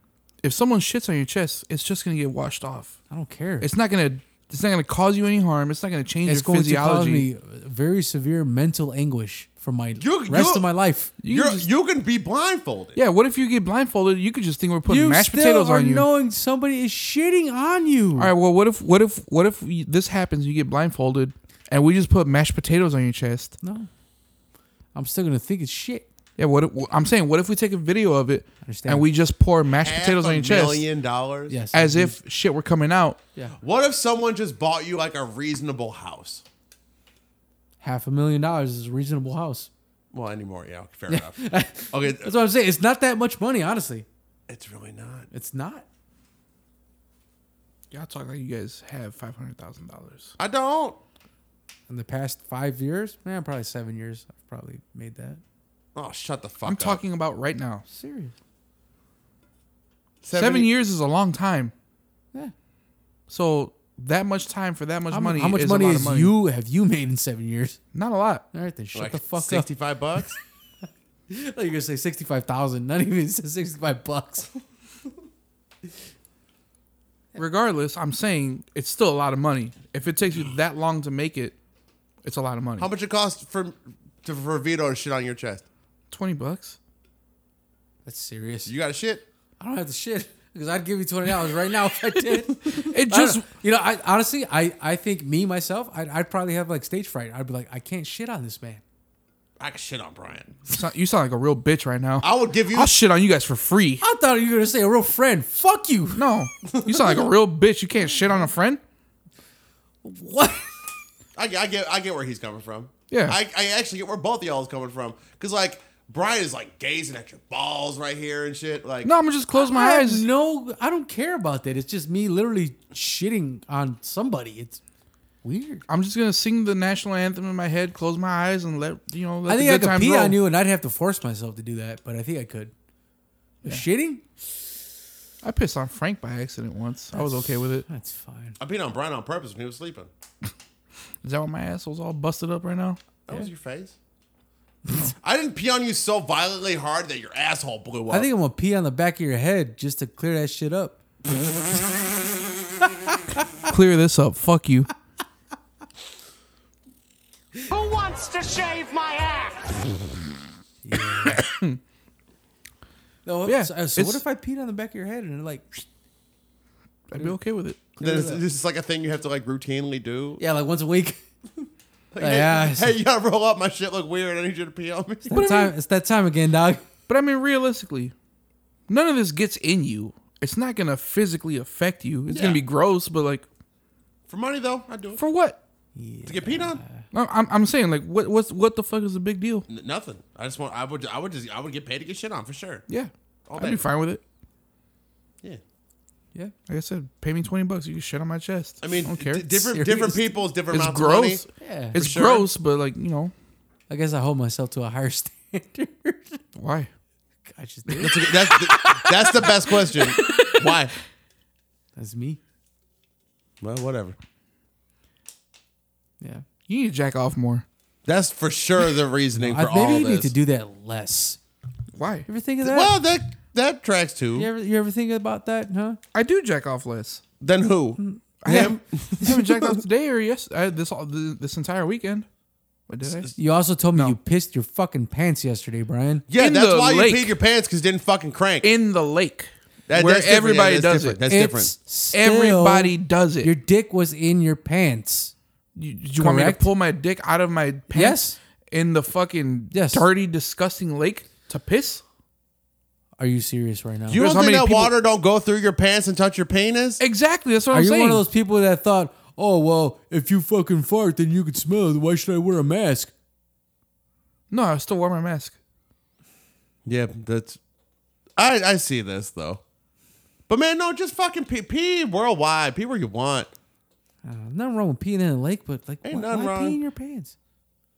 If someone shits on your chest, it's just gonna get washed off. I don't care. It's not gonna. It's not gonna cause you any harm. It's not gonna money. change It's your going to cause physiology. me very severe mental anguish for my You- rest you- of my life. You are you can be blindfolded. yeah. What if you get blindfolded? You could just think we're putting You mashed still potatoes are on you. knowing somebody is shitting on you. All right. Well, what if what if what if we, this happens? You get blindfolded, and we just put mashed potatoes on your chest. No, I'm still gonna think it's shit. Yeah. What if, I'm saying? What if we take a video of it and we just pour mashed potatoes on your chest? Million dollars. Yes. As if shit were coming out. What if someone just bought you like a reasonable house? Half a million dollars is a reasonable house. Well, anymore, yeah, fair enough. Okay, That's what I'm saying. It's not that much money, honestly. It's really not. It's not. Y'all talk like you guys have five hundred thousand dollars. I don't. In the past five years, man, probably seven years, I've probably made that. Oh, shut the fuck I'm up. talking about right now. Serious. Seven, Seventy- years is a long time. Yeah. So that much time for that much How, mu- money. how much is money a lot is of money. you have you made in seven years? Not a lot. All right, then shut Like the fuck up. 65 bucks? I thought you were gonna say sixty-five thousand. Not even sixty-five bucks. Regardless, I'm saying it's still a lot of money. If it takes you that long to make it, it's a lot of money. How much it cost for to, for Vito to shit on your chest? Twenty bucks. That's serious. You got to shit. I don't have to shit because I'd give you twenty dollars right now if I did. It I don't just- know. you know, I honestly, I, I think me myself, I'd, I'd probably have like stage fright. I'd be like, I can't shit on this man. I can shit on Brian. You sound- You sound like a real bitch right now. I would give you. I'll shit on you guys for free. I thought you were gonna say a real friend. Fuck you. No, you sound like a real bitch. You can't shit on a friend. What? I, I get I get where he's coming from. Yeah. I, I actually get where both of y'all is coming from. Because, like, Brian is, like, gazing at your balls right here and shit. Like, No, I'm gonna just close my I have eyes. No, I don't care about that. It's just me literally shitting on somebody. It's weird. I'm just gonna sing the national anthem in my head, close my eyes, and let you know. Let I the think I good could times pee roll. on you, and I'd have to force myself to do that, but I think I could. Shitting? I pissed on Frank by accident once. I was okay with it. That's fine. I beat on Brian on purpose when he was sleeping. Is that why my asshole's all busted up right now? That was your face. I didn't pee on you so violently hard that your asshole blew up. I think I'm gonna pee on the back of your head just to clear that shit up. Clear this up. Fuck you. Who wants to shave my ass? No, Yeah, yeah, so, so it's- what if I peed on the back of your head and it like? I'd be okay with it. Then it's- this is like a thing you have to like routinely do. Yeah, like once a week. Like, Like, hey, yeah, it's- hey, you gotta roll up. My shit look weird. I need you to pee on me. It's that time. It's that time again, dog. But I mean, realistically, none of this gets in you. It's not gonna physically affect you. It's Yeah. gonna be gross, but like, For money though, I do it. for what? to get peed on? No, I'm, I'm saying like, what what's what the fuck is the big deal? N- nothing. I just want. I would. I would just. I would get paid to get shit on for sure. Yeah, All I'd day. be fine with it. Yeah. Yeah, like I said, pay me twenty bucks. You can shit on my chest. I mean, I don't care. d- different- Serious. different people's different It's amounts of gross. money. Yeah. it's For sure. gross, but like you know, I guess I hold myself to a higher standard. why? I just That's, a, that's, the, that's the best question. Why? That's me. Well, whatever. Yeah. You need to jack off more. That's for sure the reasoning I- for all maybe you this. need to do that less. Why? You ever think of that? Well, that that tracks too. you ever you ever think about that? Huh? I do jack off less. Then Mm, who? I haven't, I haven't jacked off today or yes. I, this all th- this entire weekend. What did I? You also told me you pissed your fucking pants yesterday, Brian. Yeah, In that's the why lake. you peed your pants because didn't fucking crank. in the lake That- where that's different. everybody Yeah, that's does different. it. That's It's different. still- Everybody does it. Your dick was in your pants. you you want me to correct? pull my dick out of my pants Yes. in the fucking Yes. dirty, disgusting lake to piss? Are you serious right now? You There's don't how think many that people- water don't go through your pants and touch your penis? Exactly. That's what Are I'm you saying. one of those people that thought, oh well, if you fucking fart, then you can smell it. Why should I wear a mask? no, I still wear my mask. Yeah, that's. I I see this though, but man, no, just fucking pee, pee worldwide. Pee where you want. Uh, nothing wrong with peeing in a lake, but like, Ain't why, nothing why wrong. pee in your pants?